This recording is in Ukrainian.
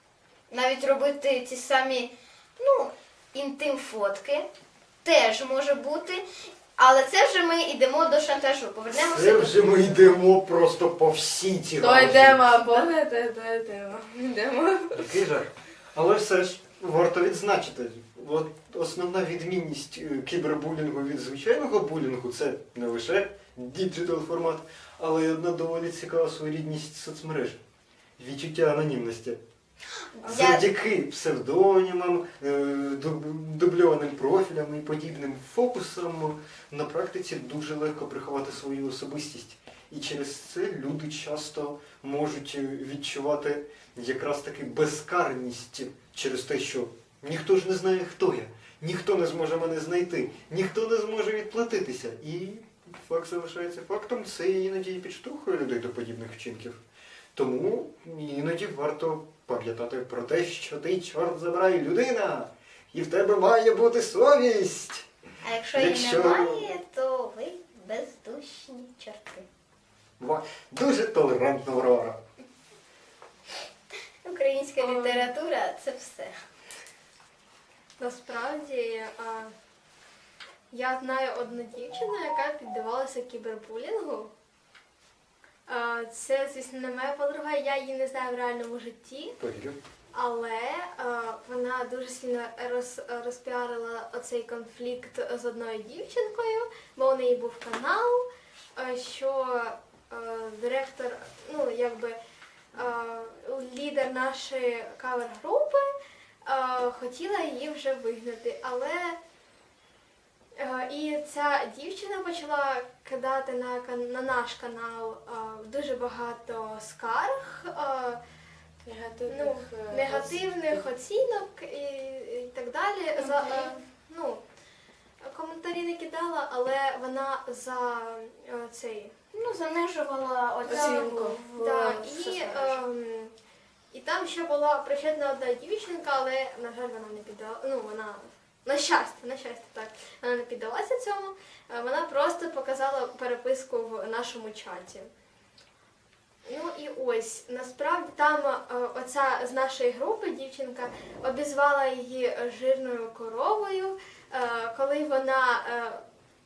навіть робити ті самі ну, інтим фотки теж може бути. Але це вже ми йдемо до шантажу. Повернемося Це до вже ми йдемо просто по всій цій То галузі. йдемо, або не те, то йдемо. Йдемо. Який жах. Але все ж варто відзначити. От основна відмінність е, кібербулінгу від звичайного булінгу це не лише діджитал формат, але й одна доволі цікава своєрідність соцмереж. Відчуття анонімності. Завдяки псевдонімам, е, дубльованим профілям і подібним фокусам на практиці дуже легко приховати свою особистість. І через це люди часто можуть е, відчувати якраз таки безкарність через те, що ніхто ж не знає, хто я, ніхто не зможе мене знайти, ніхто не зможе відплатитися. І факт залишається фактом, це іноді і підштовхує людей до подібних вчинків. Тому іноді варто пам'ятати про те, що ти, чорт забирай, людина, І в тебе має бути совість. А якщо її немає, то ви бездушні чорти. Ва- Дуже толерантна Аврора. Українська література це все. Насправді я знаю одну дівчину, яка піддавалася кібербулінгу. Це, звісно, не моя подруга, я її не знаю в реальному житті, Повірю. але вона дуже сильно роз, розпіарила оцей конфлікт з одною дівчинкою, бо у неї був канал, що директор, ну якби лідер нашої кавер-групи хотіла її вже вигнати, але і ця дівчина почала кидати на, на наш канал дуже багато скарг. Негативних, ну, е, негативних оцінок і, і так далі. За, е, ну, коментарі не кидала, але вона за е, цей. Ну, занижувала Оцінку. Да, в і, ем, і там ще була причетна одна дівчинка, але, на жаль, вона не піддала. Ну, вона. На щастя, на щастя, так. Вона не піддалася цьому. Е, Вона просто показала переписку в нашому чаті. Ну і ось насправді там е, оця з нашої групи дівчинка обізвала її жирною коровою, е, коли вона,